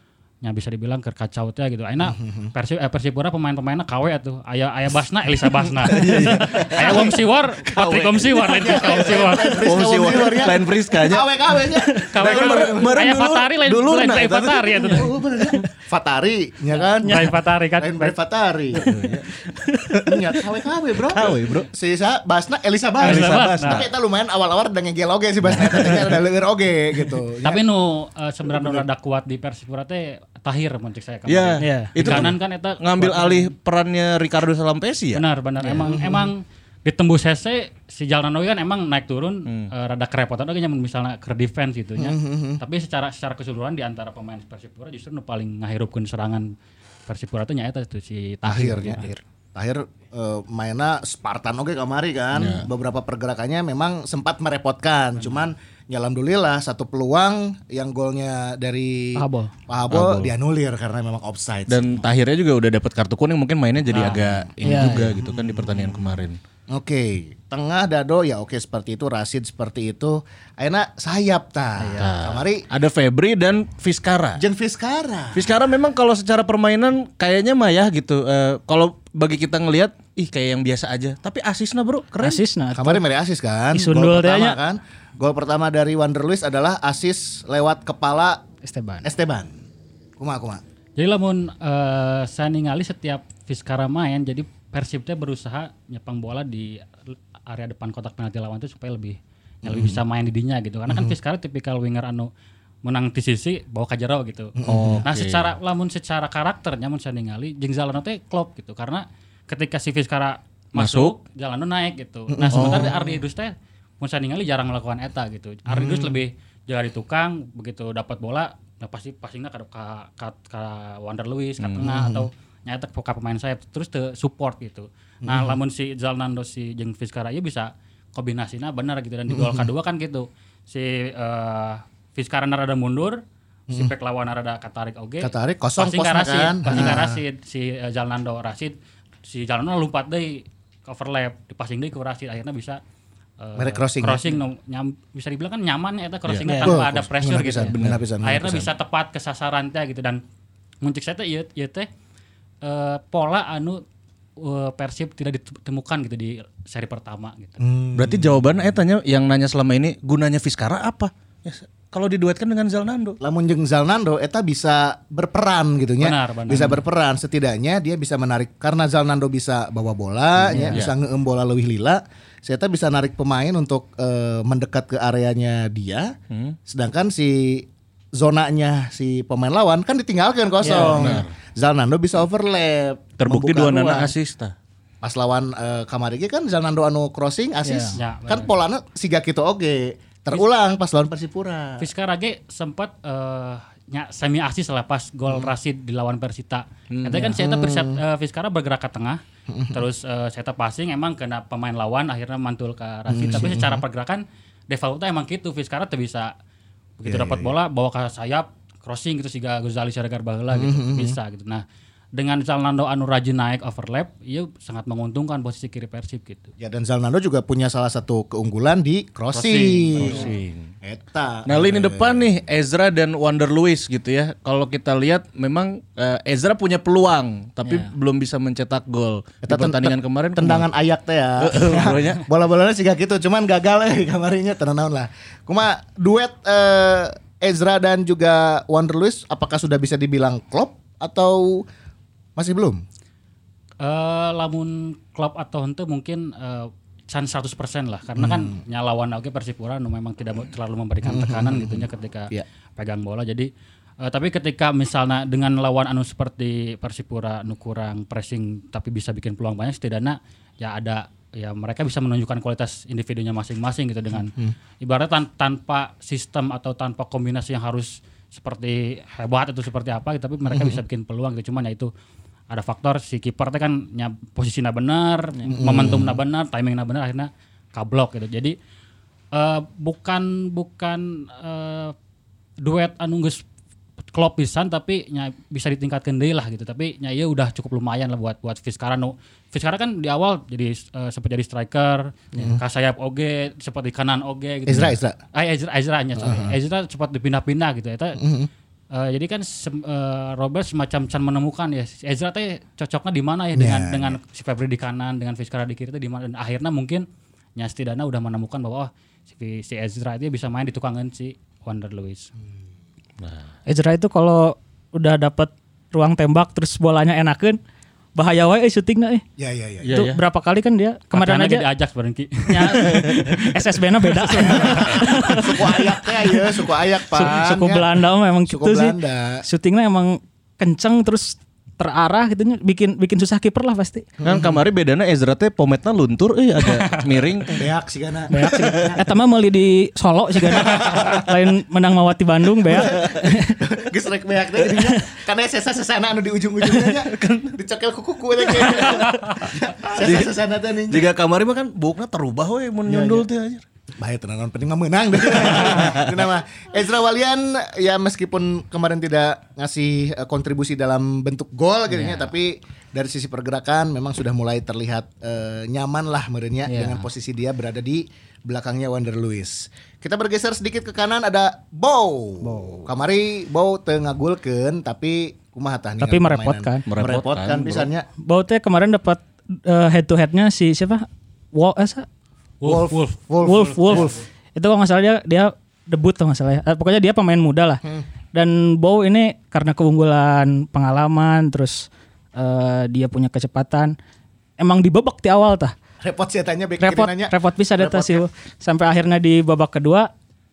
nya bisa dibilang kerkacau teh gitu. Aina Mhm, Persib eh, Persipura pemain-pemainnya KW atuh. Aya aya Basna, Elisa Basna. Iya, Aya Wong Siwar, Patrick Wong Siwar, lain Priska Wong Siwar. Priska Oh, si Wong Siwar, ya. Lain Priska nya. KW-KW-nya. Kan KW baru- baru aya dulu- Fatari lain dulu lain nah, Ray tapi- Fatari atuh. Oh, bener ya. Fatari, ya kan? Lain Fatari kan. Lain Ray Fatari. Iya, Ingat KW-KW, Bro. KW, bro. Sisa Basna Elisa Basna. Elisa Basna. Tapi kita lumayan awal-awal udah ngegel oge sih Basna. Tapi ada leueur oge gitu. Tapi Ya. nu eh, sebenarnya rada kuat di Persipura teh Tahir muncik saya kemarin. Iya. Iya. Di Itu kan kanan kan eta ngambil alih perannya Ricardo Salampesi ya. Benar, benar. Emang emang ditembus hese si Jalnan Owi kan emang naik turun Hmm. eh, rada kerepotan oke nyamun misalnya ke defense gitu nya. Tapi secara secara keseluruhan di antara pemain Persipura justru nu paling ngahirupkeun serangan Persipura tuh nyaeta tuh si Tahir. ya. Tahirnya. Tahir eh, mainnya Spartan oge kamari kan. Beberapa pergerakannya memang sempat merepotkan. Cuman ya alhamdulillah satu peluang yang golnya dari Pahabol. Pahabol dianulir karena memang offside. Dan Tahirnya juga udah dapat kartu kuning mungkin mainnya jadi agak ini Iya, juga gitu kan di pertandingan kemarin. Oke, tengah dado ya oke seperti itu, Rasid seperti itu. Aina sayap ta. Iya. Kamari Ada Febri dan Fiskara. jeung Fiskara. Fiskara memang kalau secara permainan kayaknya mayah gitu. Eh, kalau bagi kita ngelihat ih kayak yang biasa aja. Tapi asisnya bro keren. Rasis nah. Kamari mere asis kan. Gol Isundul pertama tehnya. kan. Gol pertama dari Wander Luis adalah asis lewat kepala Esteban. Esteban. Kuma kuma. Jadi lamun eh, saya ningali setiap Fiskara main jadi Persib teh berusaha nyepang bola di area depan kotak penalti lawan tuh supaya lebih ya lebih bisa main di dinya gitu. Karena kan Fiskara tipikal winger anu menang di sisi bawa ka jero gitu. Nah, secara lamun secara karakternya mun saya ningali jeung Zalano teh klop gitu karena ketika si Fiskara masuk, Zalano naik gitu. Nah, sementara Oh. Ardi Idrus teh mun saya ningali jarang melakukan eta gitu. Ardi Idrus lebih jaga di tukang begitu dapat bola nah pasti passingnya ke ke ke, ke Wander Lewis ke tengah atau nyata ke ke pemain sayap terus te support gitu. Nah, lamun si Zalnando si jeung Fiskara ieu bisa kombinasinya benar gitu dan di gol kedua kan gitu. Si eh, Fiskara na rada mundur, si bek lawan rada katarik oge. Katarik, kosong Passing ka posnya Rasid, kan. passing ka Ah. Rasid, si eh, Zalnando Rasid, si Zalnando lompat deui ke overlap, dipassing deui ke Rasid akhirnya bisa eh, Mere crossing. ya? no, nyam- bisa dibilang kan nyaman eta crossingnya Iya. tanpa Bener, ada bener pressure gitu. pisan, ya. bener pisan, bener Akhirnya pisan. bisa tepat ke sasaran teh gitu dan muncik saya teh ieu ieu teh eh, pola anu eh, Persib tidak ditemukan gitu di seri pertama gitu. Berarti jawabannya eh tanya yang nanya selama ini gunanya Fiskara apa? Ya, se- kalau diduetkan dengan Zalnando. Lamun jeung Zalnando eta bisa berperan gitu nya. Benar, benar. Bisa berperan setidaknya dia bisa menarik karena Zalnando bisa bawa bola Hmm, iya. ya, bisa ngeem bola leuwih lila. Si Eta bisa narik pemain untuk eh, mendekat ke areanya dia. Hmm. Sedangkan si zonanya si pemain lawan kan ditinggalkan kosong. Zalnando bisa overlap. Iya, Terbukti membuka dua nana ruang. asista. Pas lawan eh, kamari ge kan Zalnando anu crossing asis. Ya. Iya. Ya, kan polanya siga kitu oge. Terulang pas lawan Persipura. Fiskara ge sempat eh, nya semi asis lah pas gol Rasid dilawan Persita. Katanya kan Seta Persit, eh, Fiskara bergerak ke tengah, terus eh, Seta passing emang kena pemain lawan akhirnya mantul ke Rasid. Tapi secara pergerakan developnya emang gitu Fis karena tuh bisa begitu dapat bola bawa ke sayap crossing gitu sehingga Gozali Siregar baheula gitu bisa gitu. Nah, dengan Zalando Anuraji naik overlap, iya sangat menguntungkan posisi kiri Persib gitu. Ya dan Zalnando juga punya salah satu keunggulan di crossing. Eta. Nah lini depan nih Ezra dan Wander Luis gitu ya. Kalau kita lihat memang eh, Ezra punya peluang tapi belum bisa mencetak gol. Di Eta ten- pertandingan Ya. ten- kemarin tendangan ayak teh ya. Heeh, bolanya. Bola-bolanya sih gak gitu, cuman gagal eh kamarinya tenang lah. Kuma duet eh, Ezra dan juga Wander Luis apakah sudah bisa dibilang klop atau masih belum? Eh lamun klub atau henteu mungkin eh can 100% lah karena kan nyalawan oke Persipura nu memang tidak mau- terlalu memberikan tekanan gitu ya ketika Iya. pegang bola jadi eh, tapi ketika misalnya dengan lawan anu seperti Persipura nu kurang pressing tapi bisa bikin peluang banyak setidaknya ya ada ya mereka bisa menunjukkan kualitas individunya masing-masing gitu dengan ibarat tan- tanpa sistem atau tanpa kombinasi yang harus seperti hebat atau seperti apa gitu, tapi mereka bisa bikin peluang gitu cuman ya itu ada faktor si kiper teh kan nya posisinya benar, momentumnya benar, timingnya benar akhirnya kablok gitu. Jadi eh, bukan bukan eh, duet anu geus klop pisan tapi nya bisa ditingkatkan deui lah gitu. Tapi nya ieu udah cukup lumayan lah buat buat Fiskara nu Fiskara kan di awal jadi eh, sempat jadi striker, ka sayap oge, sempat di kanan oge gitu. Hmm. Ezra, Ezra. Ah, Ezra, Ezra-nya sorry. Ezra cepat dipindah-pindah gitu. Eta, eh, jadi kan sem- eh, Robert semacam can menemukan ya si Ezra teh cocoknya di mana ya dengan dengan si Febri di kanan, dengan Fiskara di kiri teh di mana dan akhirnya mungkin ya setidaknya udah menemukan bahwa oh, si, si Ezra itu bisa main di tukangan si Wander Lewis. Ezra itu kalau udah dapat ruang tembak terus bolanya enakan bahaya wae eh, syutingna eh. Ya ya ya. Iya, itu iya. berapa kali kan dia kemarin Makanya aja dia diajak berhenti. ya, SSB-nya beda. suku ayak teh ya, suku ayak Su- pan. suku ya. Belanda mah emang Suku gitu Belanda. sih. Syutingnya emang kenceng terus terarah gitu nya, bikin bikin susah kiper lah pasti. Kan kamari bedana Ezra teh pometna luntur eh agak miring. Beak sih kana. Beak sih. Eta mah meuli di Solo sih kan. Lain menang Mawati Bandung beak. Geus rek beak teh jadinya. Karena sesa-sesana anu di ujung-ujungnya nya, dicekel kuku-kuku teh. Sesa-sesana teh anu nih. Jika kamari mah kan bukna terubah we mun nyundul teh anjir. Bahaya tenanan penting mah menang deh. Cina mah. Ezra Walian ya meskipun kemarin tidak ngasih eh, kontribusi dalam bentuk gol gitu nya, Iya. tapi dari sisi pergerakan memang sudah mulai terlihat eh, nyaman lah merenya Iya. dengan posisi dia berada di belakangnya Wander Lewis. Kita bergeser sedikit ke kanan ada Bow. Kamari Bow teu ngagulkeun tapi kumaha tah Tapi ningali merepotkan. permainan. Merepotkan Merepotkan, bro. pisannya. Bau teh kemarin dapat eh, head to headnya si siapa? Wall eh, sa- Wolf, Wolf. Wolf, Wolf, Itu kalau nggak salah dia dia debut kalau nggak salah. ya. Eh, Pokoknya dia pemain muda lah. Dan Bow ini karena keunggulan pengalaman, terus eh, dia punya kecepatan, emang dibebak di awal tah. Repot sih tanya back Repot, kiri nanya. repot bisa data Repot, ya? sih. Sampai akhirnya di babak kedua,